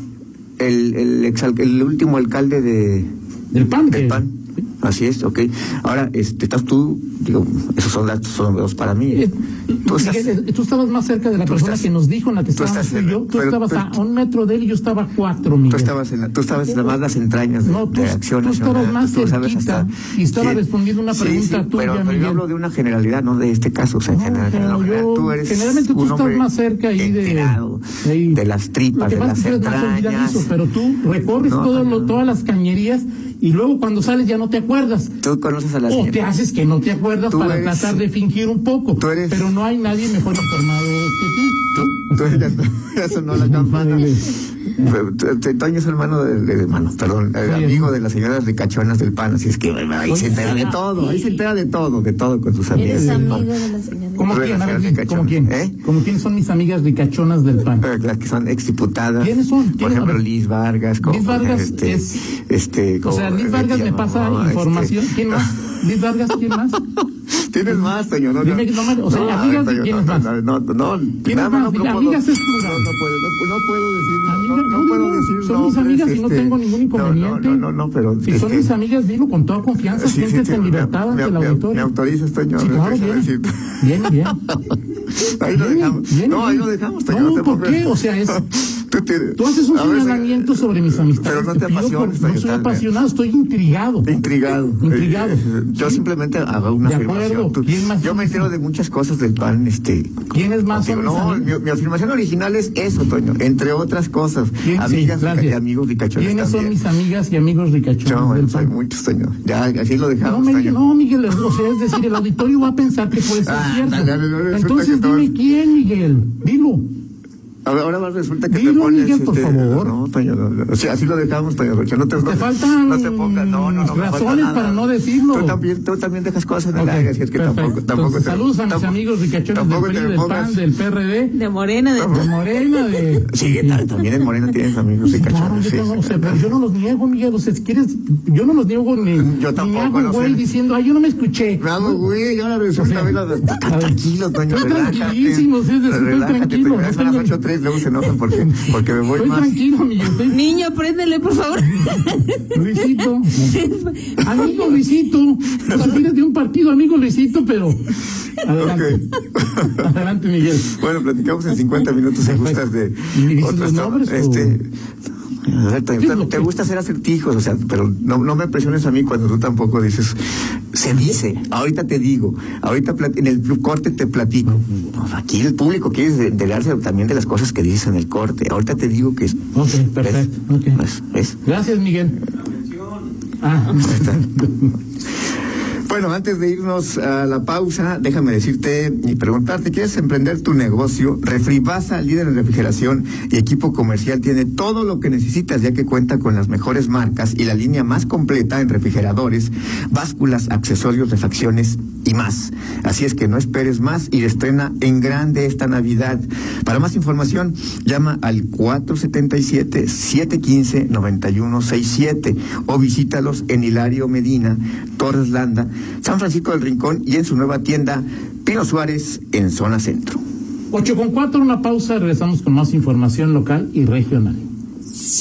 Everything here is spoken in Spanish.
El, el, exal- el último alcalde de, del PAN. Del que- PAN. Así es, ok. Ahora, este, estás tú, digo, esos son datos sombreros para mí. Eh, Tú estás- Miguel, eh, tú estabas más cerca de la tú persona estás- que nos dijo en la que tú estábamos estás tú y en la- yo. Tú pero- estabas pero- a un metro de él y yo estaba a cuatro, Miguel. Tú estabas en la, tú estabas en la- más las entrañas de, No, tú- de acción tú estabas Nacional, más tú sabes cerquita hasta y estaba quién- respondiendo una Sí, pregunta sí, tuya, Pero, pero Miguel. yo hablo de una generalidad, no de este caso, o sea, en No, general, pero en lo general, yo- tú eres generalmente tú un estás hombre más cerca ahí de- enterado de, ahí. las Lo tripas, que de pasa es las que eres más entrañas. olvidadizo, pero tú recorres No, todo no, lo- no. todas las cañerías y luego cuando sales ya no te acuerdas. Tú conoces a la O te señora. haces que no te acuerdas Tú para eres- tratar de fingir un poco. tú eres- Pero no hay nadie mejor informado que tú. Tú, tú eres la, ya sonó la campana. Ándale. Pero, t- t- Toño es hermano, de, de- hermano, perdón, eh, Oye. amigo de las señoras ricachonas del pan, así es que bueno, ahí se entera de todo, ahí se entera de todo, de todo con sus amigas Eres del amigo pan. de la señora. ¿Cómo Tú eres quién? A ver, la di, ¿Cómo quién? ricachona, ¿eh? ¿Cómo quién son mis amigas ricachonas del PAN? Eh, Las que son exdiputadas. ¿Quiénes son? Por ¿Quiénes? A ejemplo, ver. Liz Vargas. como, Liz Vargas este, es- Este, O sea, como, Liz Vargas Betty me pasa Amor, información. este. ¿Quién más? Liz Vargas, ¿quién más? Tienes más, Toño. No, Dime que no me- o sea, a amigas, ver, Toño, ¿quiénes no, más? No, no, no, ¿Quiénes nada más más? no puedo- Amigas es No, plural. no puedo, no, no puedo decir. no, Amigas, no, no, puedo no, decir. Son mis nombres, amigas y no este, tengo ningún no, no, inconveniente. No, no, no, pero. Si son este, mis amigas, digo con toda confianza, sí, sí, siéntete sí, en me- libertad me- ante el me- auditorio. ¿Me este autorizas, Toño? Sí, Me claro, autorizas a bien. decir- Bien, bien. Ahí lo Bien, dejamos. bien, no, ahí bien. lo dejamos. Toño, No, te ¿por pongas- qué? O sea, es- Tú, tienes- Tú haces un a veces- señalamiento sobre mis amistades. Pero no te pido por- apasiones, No soy Cayetano. apasionado, estoy intrigado. Intrigado. Intrigado. Eh, eh, Yo simplemente hago una De acuerdo. afirmación. Tú- ¿Quién más? yo me entero de muchas cosas del PAN. Este, ¿Quién es más contigo. o menos No, amigo? mi, mi afirmación original es eso, Toño. Entre otras cosas. ¿Quién- Amigas sí, y ca- gracias. y amigos de cachones ¿Quiénes son también. mis amigas y amigos ricachones No, del bueno, hay PAN? muchos, Toño. Ya, así lo No, dejamos, me- Toño. no, Miguel, o sea, es decir, el auditorio va a pensar que puede ser Ah, cierto. dale, dale, dale, resulta Entonces que dime todo- quién, Miguel, dilo. Ahora, ahora más resulta que te Dilo, pones. este, Miguel, por favor. No, Toño, no, no. O sea, así lo dejamos, Toño Rocha. No te, no Te faltan no te pongas. No, no, no. me falta razones nada. para no decirlo. Tú también, tú también dejas cosas en Ok, el aire, así es que perfecto. tampoco, tampoco Entonces, te- saludos a mis tampoco- amigos ricachones del tampoco PRI, te del PAN, pongas- del PRD, De Morena, de... de Morena, de... Sí, ta- también en Morena tienes amigos Sí, de claro, cachones. yo, sí. tengo- o sea, pero yo no los niego, Miguel. O sea, si quieres, yo no los niego ni, Yo ni me tampoco, hago no sé. güey diciendo, ay, yo no me escuché. Me hago güey, ahora O resulta sea, a mí lo de- a ver, Tranquilo, Toño, estoy relájate. tranquilísimo, sí, estoy Relájate, tranquilo, Toño. no Es a las tengo- 8.03, luego se enojan porque, porque me voy Estoy más. tranquilo, Miguel. estoy- Niño, préndele, por favor. Luisito. Amigo Luisito. Partidas de un partido, amigo Luisito, pero. Adelante. Adelante, Miguel. Bueno, platicamos en 50 minutos en Perfecto. gustas de ¿Y dices otros los nombres temas. o- Este, a ver, Toño, Sí, te- lo te que- gusta hacer acertijos, o sea, pero no, no me presiones a mí cuando tú tampoco dices, se dice, ahorita te digo, ahorita plat- en el corte te platico. No, aquí el público quiere enterarse también de las cosas que dices en el corte. Ahorita te digo que... Ok, ¿ves? perfecto, ok. ¿Ves? ¿Ves? Gracias, Miguel. Ah, Bueno, antes de irnos a la pausa, déjame decirte y preguntarte, ¿quieres emprender tu negocio? Refribasa, líder en refrigeración y equipo comercial, tiene todo lo que necesitas ya que cuenta con las mejores marcas y la línea más completa en refrigeradores, básculas, accesorios, refacciones y más. Así es que no esperes más y estrena en grande esta Navidad. Para más información, llama al 477-715-9167 o visítalos en Hilario Medina, Torres Landa, San Francisco del Rincón y en su nueva tienda Pino Suárez en zona centro. 8 con 4, una pausa. Regresamos con más información local y regional.